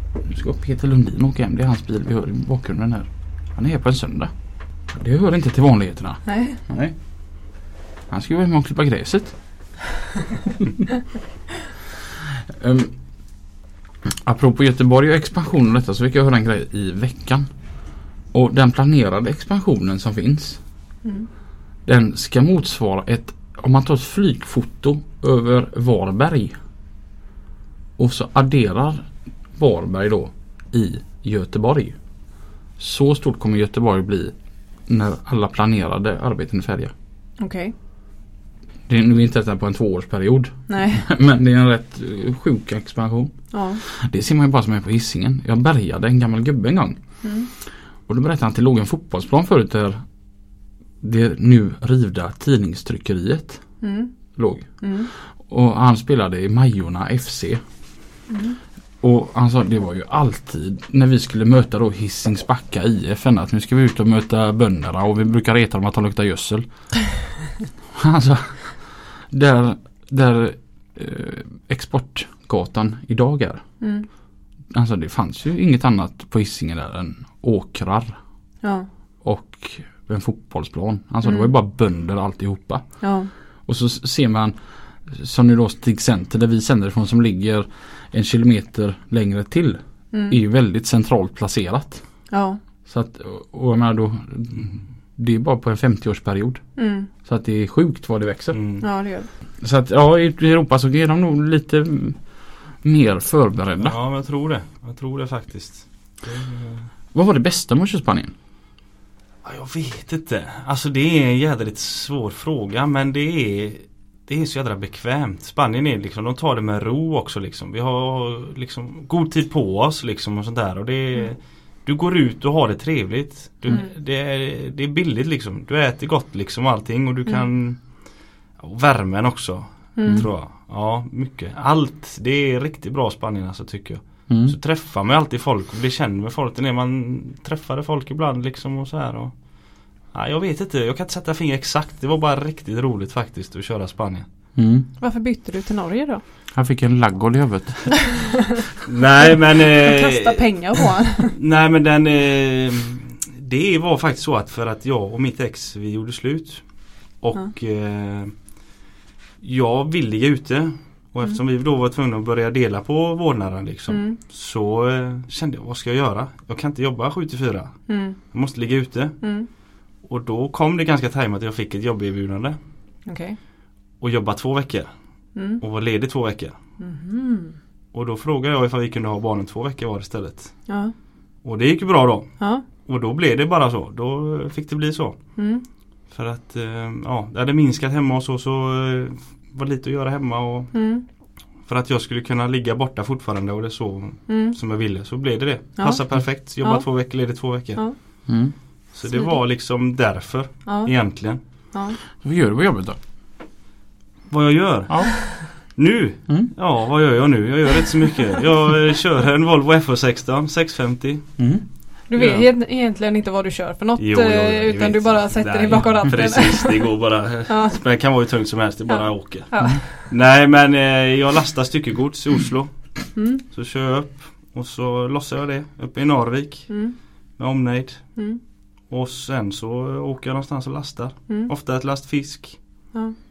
Nu ska Peter Lundin åka hem. Det är hans bil vi hör i bakgrunden här. Han är här på en söndag. Det hör inte till vanligheterna. Nej. Nej. Han ska ju vara hemma och klippa gräset. um, apropå Göteborg och expansion och detta så fick jag höra en grej i veckan. Och den planerade expansionen som finns. Mm. Den ska motsvara ett, om man tar ett flygfoto över Varberg. Och så adderar Varberg då i Göteborg. Så stort kommer Göteborg bli när alla planerade arbeten är färdiga. Okej. Det är nu inte detta på en tvåårsperiod. Nej. Men det är en rätt eh, sjuk expansion. Ja. Det ser man ju bara som är på Hisingen. Jag bärgade en gammal gubbe en gång. Mm. Och då berättade han att det låg en fotbollsplan förut där det nu rivda tidningstryckeriet Mm. låg. Mm. Och han spelade i Majorna FC. Mm. Och han sa det var ju alltid när vi skulle möta då Hisings Backa IF att nu ska vi ut och möta bönderna och vi brukar reta dem att de luktar gödsel. alltså där, där eh, Exportgatan idag är. Mm. Alltså det fanns ju inget annat på Hisingen där än åkrar Ja. och en fotbollsplan. Alltså det Mm. var ju bara bönder alltihopa. Ja. Och så ser man som nu då Stig Center där vi sänder ifrån som ligger en kilometer längre till. Är Mm. ju väldigt centralt placerat. Ja. Så att, och jag menar då Det är bara på en 50-årsperiod. Mm. Så att det är sjukt vad det växer. Mm. Ja det gör det. Så att ja i Europa så är de nog lite mer förberedda. Ja, men jag tror det. Jag tror det faktiskt. Det- Vad var det bästa med att Spanien? Ja, jag vet inte. Alltså det är en jädrigt svår fråga men det är Det är så jädra bekvämt. Spanien är liksom, de tar det med ro också liksom. Vi har liksom god tid på oss liksom och sånt där. Och det är, Mm. Du går ut och har det trevligt. Du, Mm. det, är, det är billigt liksom. Du äter gott liksom allting och du Mm. kan och Värmen också Mm. tror jag. Ja mycket. Allt. Det är riktigt bra Spanien alltså tycker jag. Mm. Så träffar man alltid folk och blir känd med folk. Det är man träffade folk ibland liksom och så här. Och, ja, jag vet inte, jag kan inte sätta finger exakt. Det var bara riktigt roligt faktiskt att köra Spanien. Mm. Varför bytte du till Norge då? Han fick en laggård i huvudet. Nej men eh, kastar pengar på honom. Nej men den eh, Det var faktiskt så att för att jag och mitt ex vi gjorde slut. Och eh, Jag vill ligga ute. Och eftersom vi då var tvungna att börja dela på vårdnaden liksom. Mm. Så eh, kände jag vad ska jag göra? Jag kan inte jobba 7 till 4. Mm. Jag måste ligga ute. Mm. Och då kom det ganska tajmat att jag fick ett jobberbjudande. Okej. Och jobba två veckor. Mm. Och var ledig två veckor. Mhm. Och då frågade jag ifall vi kunde ha barnen två veckor var istället. Ja. Och det gick bra då. Ja. Och då blev det bara så. Då fick det bli så. Mm. För att eh, ja, det hade minskat hemma och så. Så eh, var lite att göra hemma. Och Mm. för att jag skulle kunna ligga borta fortfarande och det så Mm. som jag ville. Så blev det det. Ja. Passar perfekt. Jobba Ja. två veckor, ledig två veckor. Så det Smidigt. var liksom därför Ja. egentligen. Ja. Vad gör du på jobbet då? Vad jag gör? Ja. Nu? Mm. Ja, vad gör jag nu? Jag gör inte så mycket. Jag eh, kör en Volvo FH16 650. Mm. Du vet Ja. egentligen inte vad du kör för något Jo, jo, eh, utan du bara sätter dig bakom ratten. Precis, det går bara. Ja. Det kan vara hur tungt som helst, det bara Ja. åker. Ja. Nej men eh, jag lastar styckegods i Oslo. Mm, Så kör jag upp och så lossar jag det uppe i Narvik mm, med omnejd. mm, Och sen så åker jag någonstans och lastar. mm. Ofta ett last fisk. Ja.